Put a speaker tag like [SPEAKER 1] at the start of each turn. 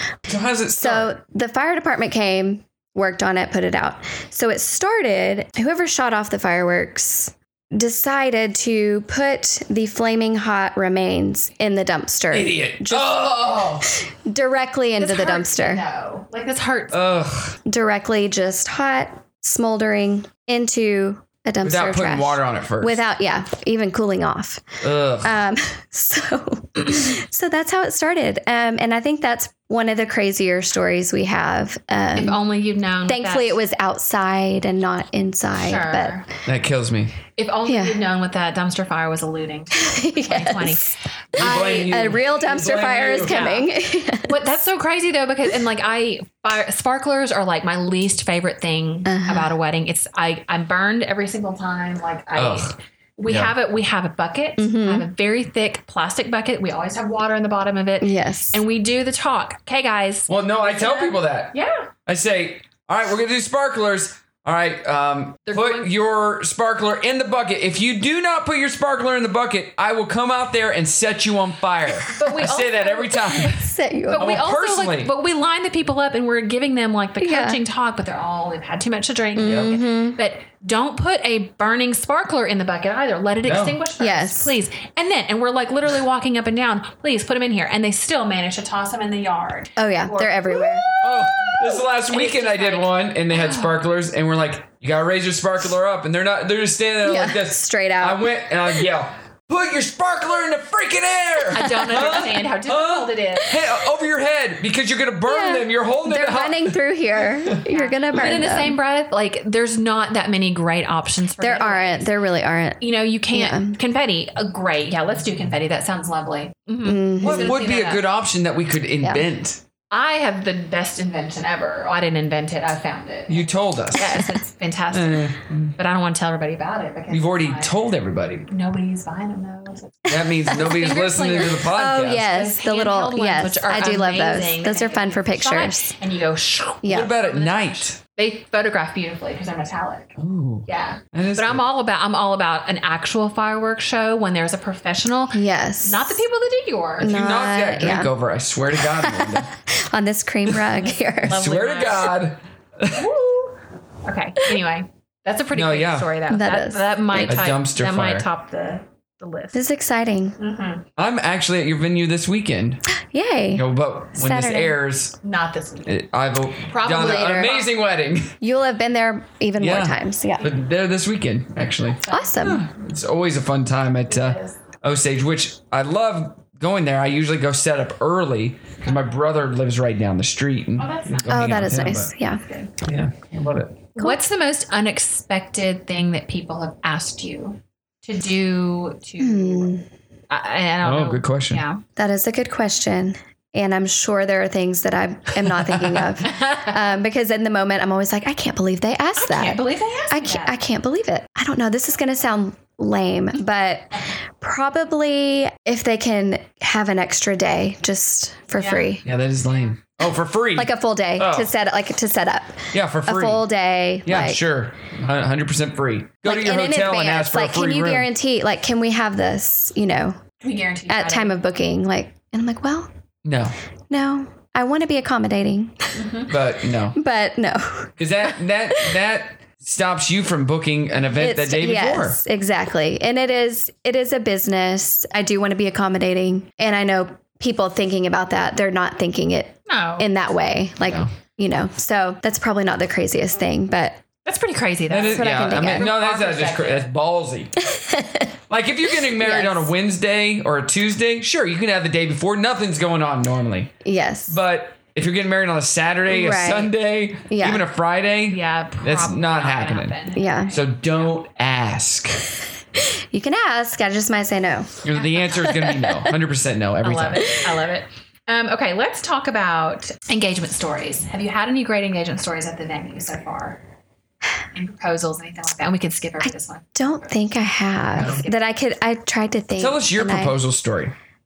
[SPEAKER 1] So how's it start?
[SPEAKER 2] So the fire department came, worked on it, put it out. So it started, whoever shot off the fireworks decided to put the flaming hot remains in the dumpster
[SPEAKER 1] Idiot. oh.
[SPEAKER 2] directly into
[SPEAKER 3] This
[SPEAKER 2] the
[SPEAKER 3] hurts to
[SPEAKER 2] dumpster.
[SPEAKER 3] know. Like this hurts.
[SPEAKER 1] Ugh.
[SPEAKER 2] Directly just hot, smoldering into a dumpster
[SPEAKER 1] Without
[SPEAKER 2] of
[SPEAKER 1] putting
[SPEAKER 2] trash.
[SPEAKER 1] water on it first.
[SPEAKER 2] Without, yeah, even cooling off.
[SPEAKER 1] Ugh.
[SPEAKER 2] Um, so, so that's how it started. Um, and I think that's one of the crazier stories we have.
[SPEAKER 3] if
[SPEAKER 2] Um,
[SPEAKER 3] only you'd known.
[SPEAKER 2] thankfully,
[SPEAKER 3] that-
[SPEAKER 2] it was outside and not inside.
[SPEAKER 3] Sure.
[SPEAKER 1] that kills me.
[SPEAKER 3] if only
[SPEAKER 2] Yeah.
[SPEAKER 3] you'd known what that dumpster fire was alluding. to
[SPEAKER 2] But yes,
[SPEAKER 3] 2020.
[SPEAKER 1] We blame
[SPEAKER 2] a
[SPEAKER 1] you.
[SPEAKER 2] real
[SPEAKER 1] We
[SPEAKER 2] dumpster
[SPEAKER 1] blame
[SPEAKER 2] fire
[SPEAKER 1] you.
[SPEAKER 2] is coming.
[SPEAKER 3] But that's so crazy though, because and like I fire, sparklers are like my least favorite thing
[SPEAKER 2] Uh-huh.
[SPEAKER 3] about a wedding. It's I I'm burned every single time. Like I.
[SPEAKER 1] Ugh.
[SPEAKER 3] We
[SPEAKER 1] Yeah.
[SPEAKER 3] have it. We have a bucket.
[SPEAKER 2] Mhm.
[SPEAKER 3] I have a very thick plastic bucket. We always have water in the bottom of it,
[SPEAKER 2] yes.
[SPEAKER 3] and we do the talk. Okay, guys.
[SPEAKER 1] Well, no, I tell people that.
[SPEAKER 3] Yeah.
[SPEAKER 1] I say, all right, we're gonna do sparklers. All right, um, put
[SPEAKER 3] They're going-
[SPEAKER 1] your sparkler in the bucket. If you do not put your sparkler in the bucket, I will come out there and set you on fire.
[SPEAKER 3] But we
[SPEAKER 1] I say that
[SPEAKER 3] also-
[SPEAKER 1] every time.
[SPEAKER 2] Set you
[SPEAKER 3] But
[SPEAKER 1] Oh,
[SPEAKER 2] up.
[SPEAKER 3] we
[SPEAKER 1] well,
[SPEAKER 3] also
[SPEAKER 1] personally.
[SPEAKER 3] like, but we line the people up, and we're giving them like the
[SPEAKER 2] Yeah.
[SPEAKER 3] coaching talk. But they're all they've had too much to drink.
[SPEAKER 2] Mhm.
[SPEAKER 3] But don't put a burning sparkler in the bucket either. Let it
[SPEAKER 1] No.
[SPEAKER 3] extinguish first,
[SPEAKER 2] Yes.
[SPEAKER 3] please. And then, and we're like literally walking up and down. Please put them in here, and they still manage to toss them in the yard.
[SPEAKER 2] Oh yeah,
[SPEAKER 3] Or-
[SPEAKER 2] they're everywhere.
[SPEAKER 1] Oh, this is the last weekend I
[SPEAKER 3] just
[SPEAKER 1] did
[SPEAKER 3] like-
[SPEAKER 1] one, and they had sparklers, and we're like, "You gotta raise your sparkler up," and they're not—they're just standing there like
[SPEAKER 2] Yeah,
[SPEAKER 1] this.
[SPEAKER 2] straight
[SPEAKER 1] I
[SPEAKER 2] out.
[SPEAKER 1] went and I yell, "Put your sparkler in the freaking air!"
[SPEAKER 3] I don't understand how difficult it is.
[SPEAKER 1] Hey, over your head because you're gonna burn
[SPEAKER 2] Yeah.
[SPEAKER 1] them. You're holding
[SPEAKER 2] They're
[SPEAKER 1] it up.
[SPEAKER 2] running through here. You're gonna burn
[SPEAKER 3] But in the
[SPEAKER 2] them.
[SPEAKER 3] same breath, like there's not that many great options for
[SPEAKER 2] there
[SPEAKER 3] giveaways.
[SPEAKER 2] aren't. There really aren't.
[SPEAKER 3] You know, you can't confetti. Uh, great, yeah, let's do confetti. That sounds lovely.
[SPEAKER 2] Mhm.
[SPEAKER 1] What
[SPEAKER 3] gonna
[SPEAKER 1] would
[SPEAKER 3] see
[SPEAKER 1] be a
[SPEAKER 3] that?
[SPEAKER 1] good option that we could invent?
[SPEAKER 3] I have the best invention ever. Oh, I didn't invent it. I found it.
[SPEAKER 1] You told us.
[SPEAKER 3] yes, it's fantastic.
[SPEAKER 1] Eh,
[SPEAKER 3] But I don't want to tell everybody about it because
[SPEAKER 1] We've already
[SPEAKER 3] like,
[SPEAKER 1] told everybody.
[SPEAKER 3] nobody's buying them though.
[SPEAKER 1] That means nobody's
[SPEAKER 3] Finger
[SPEAKER 1] listening to the
[SPEAKER 3] slingers.
[SPEAKER 1] podcast.
[SPEAKER 2] Oh yes,
[SPEAKER 3] Those
[SPEAKER 2] the
[SPEAKER 3] handheld
[SPEAKER 2] little
[SPEAKER 3] ones,
[SPEAKER 2] yes.
[SPEAKER 3] which are
[SPEAKER 2] I do love
[SPEAKER 3] amazing.
[SPEAKER 2] those. Those are fun for
[SPEAKER 3] Shot,
[SPEAKER 2] pictures.
[SPEAKER 3] and you go. shoo.
[SPEAKER 1] What
[SPEAKER 2] Yeah.
[SPEAKER 1] about at night?
[SPEAKER 3] They photograph beautifully because they're metallic.
[SPEAKER 1] Oh,
[SPEAKER 3] Yeah.
[SPEAKER 1] that is
[SPEAKER 3] But I'm
[SPEAKER 1] good.
[SPEAKER 3] all about I'm all about an actual fireworks show when there's a professional,
[SPEAKER 2] Yes.
[SPEAKER 3] not the people that did yours.
[SPEAKER 1] Do not
[SPEAKER 2] not-
[SPEAKER 1] that drink
[SPEAKER 2] yeah.
[SPEAKER 1] over. I swear to God, Melinda.
[SPEAKER 2] on this cream rug here.
[SPEAKER 3] Lovely
[SPEAKER 1] swear to
[SPEAKER 3] night.
[SPEAKER 1] God.
[SPEAKER 3] Okay. Anyway, that's a pretty
[SPEAKER 1] No,
[SPEAKER 3] good
[SPEAKER 1] yeah.
[SPEAKER 3] story though.
[SPEAKER 2] That
[SPEAKER 3] that,
[SPEAKER 2] is.
[SPEAKER 3] that might
[SPEAKER 1] A
[SPEAKER 3] type,
[SPEAKER 1] dumpster
[SPEAKER 3] that
[SPEAKER 1] fire.
[SPEAKER 3] might top the the list.
[SPEAKER 2] This is exciting.
[SPEAKER 3] Mhm.
[SPEAKER 1] I'm actually at your venue this weekend.
[SPEAKER 2] Yay.
[SPEAKER 1] You know, but when this
[SPEAKER 2] Saturday.
[SPEAKER 1] airs,
[SPEAKER 3] Not this week.
[SPEAKER 1] it, I've o-
[SPEAKER 3] Probably
[SPEAKER 1] done an
[SPEAKER 2] later.
[SPEAKER 1] amazing wedding.
[SPEAKER 2] You'll have been there even
[SPEAKER 1] Yeah.
[SPEAKER 2] more times. Yeah.
[SPEAKER 1] But they're this weekend, actually.
[SPEAKER 2] Awesome.
[SPEAKER 1] It's always a fun time at uh, Osage, which I love going there. I usually go set up early because my brother lives right down the street. And
[SPEAKER 3] Oh, that's
[SPEAKER 1] we go
[SPEAKER 2] Oh,
[SPEAKER 1] hang out
[SPEAKER 2] that
[SPEAKER 1] with
[SPEAKER 2] is
[SPEAKER 1] him,
[SPEAKER 2] nice. Yeah.
[SPEAKER 1] but yeah, I love it.
[SPEAKER 3] What's the most unexpected thing that people have asked you to do to
[SPEAKER 2] Hmm.
[SPEAKER 3] I, I don't
[SPEAKER 1] Oh,
[SPEAKER 3] know.
[SPEAKER 1] good question.
[SPEAKER 3] Yeah.
[SPEAKER 2] That is a good question. And I'm sure there are things that I am not thinking of um, because in the moment I'm always like, I can't believe they asked that.
[SPEAKER 3] I can't believe they asked
[SPEAKER 2] I
[SPEAKER 3] me
[SPEAKER 2] can't,
[SPEAKER 3] that.
[SPEAKER 2] I can't believe it. I don't know. This is going to sound lame, but probably if they can have an extra day just for
[SPEAKER 3] Yeah.
[SPEAKER 2] free,
[SPEAKER 1] Yeah, that is lame. Oh, for free.
[SPEAKER 2] like a full day
[SPEAKER 1] Oh.
[SPEAKER 2] to set like to set up
[SPEAKER 1] yeah, for
[SPEAKER 2] a
[SPEAKER 1] free.
[SPEAKER 2] full day.
[SPEAKER 1] yeah,
[SPEAKER 2] like,
[SPEAKER 1] sure. Hundred percent free. Go
[SPEAKER 2] like,
[SPEAKER 1] to your
[SPEAKER 2] and in
[SPEAKER 1] hotel and
[SPEAKER 2] advance,
[SPEAKER 1] ask for
[SPEAKER 2] like,
[SPEAKER 1] a free
[SPEAKER 2] can you
[SPEAKER 1] room.
[SPEAKER 2] guarantee? Like, can we have this? You know,
[SPEAKER 3] we guarantee you
[SPEAKER 2] at
[SPEAKER 3] Friday.
[SPEAKER 2] time of booking. Like, and I'm like, well,
[SPEAKER 1] no,
[SPEAKER 2] no, I want to be accommodating,
[SPEAKER 1] but no,
[SPEAKER 2] but no.
[SPEAKER 1] because that that that stops you from booking an event that day before.
[SPEAKER 2] yes, exactly. And it is it is a business. I do want to be accommodating, and I know people thinking about that. They're not thinking it
[SPEAKER 3] No,
[SPEAKER 2] in that way. Like,
[SPEAKER 1] No.
[SPEAKER 2] you know, so that's probably not the craziest thing, but
[SPEAKER 3] that's pretty crazy. Though.
[SPEAKER 1] That is,
[SPEAKER 2] what I
[SPEAKER 1] yeah,
[SPEAKER 2] can think of.
[SPEAKER 1] no, that's
[SPEAKER 3] From our
[SPEAKER 1] not just cra- that's ballsy. like if you're getting married on a
[SPEAKER 2] Yes.
[SPEAKER 1] Wednesday or a Tuesday, sure, you can have the day before. Nothing's going on normally,
[SPEAKER 2] yes.
[SPEAKER 1] but if you're getting married on a Saturday, a
[SPEAKER 2] Right.
[SPEAKER 1] Sunday,
[SPEAKER 2] Yeah.
[SPEAKER 1] even a Friday,
[SPEAKER 3] yeah,
[SPEAKER 1] That's
[SPEAKER 3] probably
[SPEAKER 1] not
[SPEAKER 3] gonna
[SPEAKER 1] happening.
[SPEAKER 3] happen.
[SPEAKER 2] yeah,
[SPEAKER 1] So don't ask.
[SPEAKER 2] you can ask. I just might say no.
[SPEAKER 1] The answer is going to be no, hundred percent no
[SPEAKER 3] I
[SPEAKER 1] every
[SPEAKER 3] love
[SPEAKER 1] time.
[SPEAKER 3] it. I love it. Um, okay, let's talk about engagement stories. Have you had any great engagement stories at the venue so far? Any proposals, anything like that? And we can skip over this one.
[SPEAKER 2] Don't think I have that. I could. I tried to think.
[SPEAKER 1] Tell us your
[SPEAKER 2] and I-
[SPEAKER 1] proposal story.